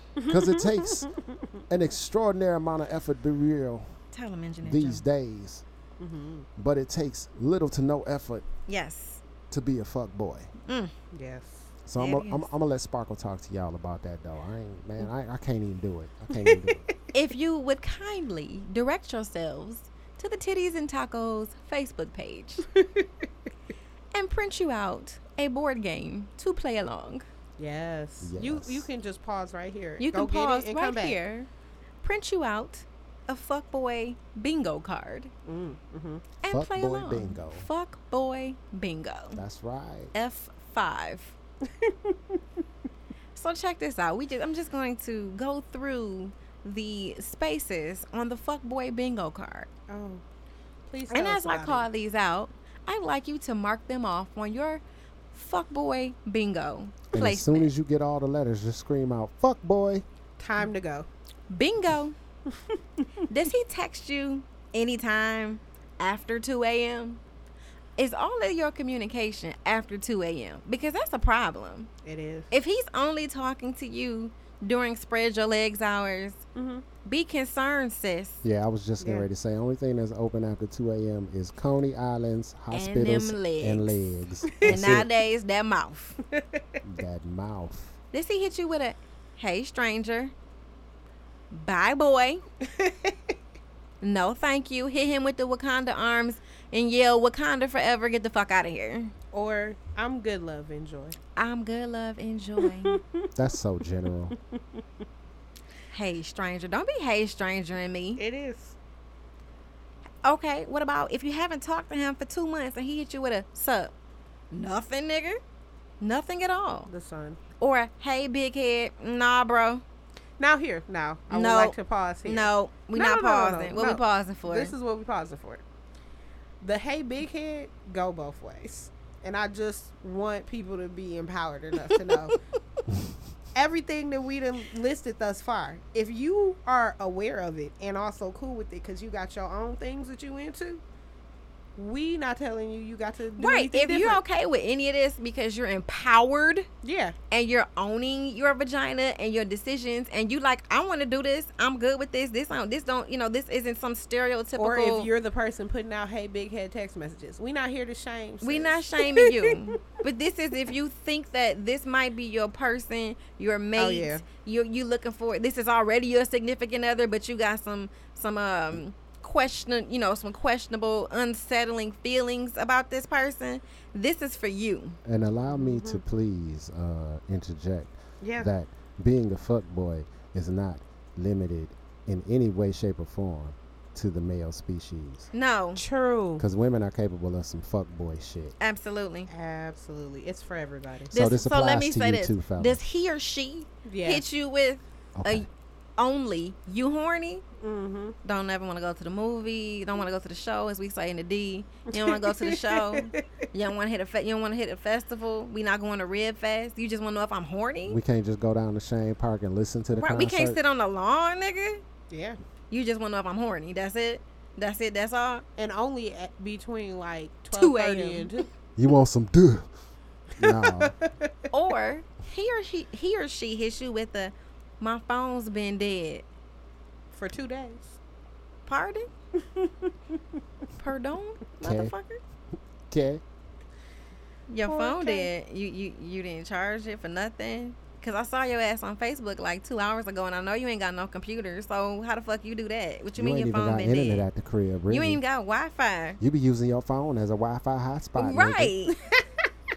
Because it takes an extraordinary amount of effort to be real Tell them, engineer. these Joe. days, Mm-hmm. but it takes little to no effort Yes. to be a fuck boy. Yes. So I'm There gonna it I'm, is. I'm gonna let Sparkle talk to y'all about that though. I ain't man, I, I can't even do it. I can't even do it. If you would kindly direct yourselves to the Titties and Tacos Facebook page and print you out a board game to play along. Yes. You you Yes. can just pause right here. You Go can pause get it and come right back. here, print you out a fuckboy bingo card, Mm, hmm and Fuck play boy along. bingo. Fuck boy bingo. That's right. F five. so check this out. We just I'm just going to go through the spaces on the fuckboy bingo card. Oh, please. and tell us as I about call it. these out, I'd like you to mark them off on your fuckboy bingo And placement. as soon as you get all the letters, just scream out, fuck boy. time to go. Bingo. Does he text you anytime after 2 a.m.? Is all of your communication after 2 a.m.? Because that's a problem. It is. If he's only talking to you during spread your legs hours, Mhm. be concerned, sis. Yeah, I was just getting Yeah. ready to say only thing that's open after two AM is Coney Islands, hospitals, and, legs. legs. And That's it. nowadays, that mouth. that mouth. Does he hit you with a hey, stranger? Bye, boy. no, thank you. Hit him with the Wakanda arms and yell, Wakanda forever. Get the fuck out of here. Or I'm good. Love, enjoy. I'm good, love. Enjoy. That's so general. hey, stranger. Don't be hey, stranger in me. It is. Okay, what about if you haven't talked to him for two months and he hit you with a sup? Nothing, nigga. Nothing at all. The sun. Or a, hey, big head. Nah, bro. Now here. Now I No. would like to pause here. No, we No, not no, no, no, pausing. no, what we no. pausing for? This is what we pausing for. The hey big head go both ways, and I just want people to be empowered enough to know everything that we done listed thus far. If you are aware of it and also cool with it, because you got your own things that you into, we not telling you you got to do right. If anything you're different. okay with any of this because you're empowered yeah, and you're owning your vagina and your decisions, and you like, I want to do this. I'm good with this. This don't. This don't. You know, this isn't some stereotypical. or if you're the person putting out hey big head text messages, we not here to shame. we sis. not shaming you, but this is if you think that this might be your person, your mate, Oh, yeah. you you looking for. This is already your significant other, but you got some some um question, you know, some questionable, unsettling feelings about this person, this is for you. And allow me to please uh, interject Yeah. that being a fuckboy is not limited in any way, shape, or form to the male species. No, True. Because women are capable of some fuckboy shit. absolutely. Absolutely. It's for everybody. So this applies to you this: too, fellas. Does he or she Yeah. hit you with Okay. a only you horny? Mm-hmm. Don't ever want to go to the movie. Don't want to go to the show, as we say in the D. You don't want to go to the show. You don't want to hit a fe- you don't want to hit a festival. We not going to Red Fest. You just want to know if I'm horny. we can't just go down to Shane Park and listen to the right? concert. We can't sit on the lawn, nigga. Yeah. You just want to know if I'm horny. That's it. That's it. That's all. And only at between like 2 twelve thirty a.m.. and two. You want some duh? No, Or he or she he or she hits you with the my phone's been dead. for two days. Pardon? Pardon, Okay. motherfucker. okay. Your Oh, phone okay. dead. You you you didn't charge it for nothing. Cause I saw your ass on Facebook like two hours ago, and I know you ain't got no computer. So how the fuck you do that? What you, You mean ain't your even phone got been internet dead? at the crib, really. You ain't even got Wi-Fi. You be using your phone as a Wi-Fi hotspot, nigga. Right.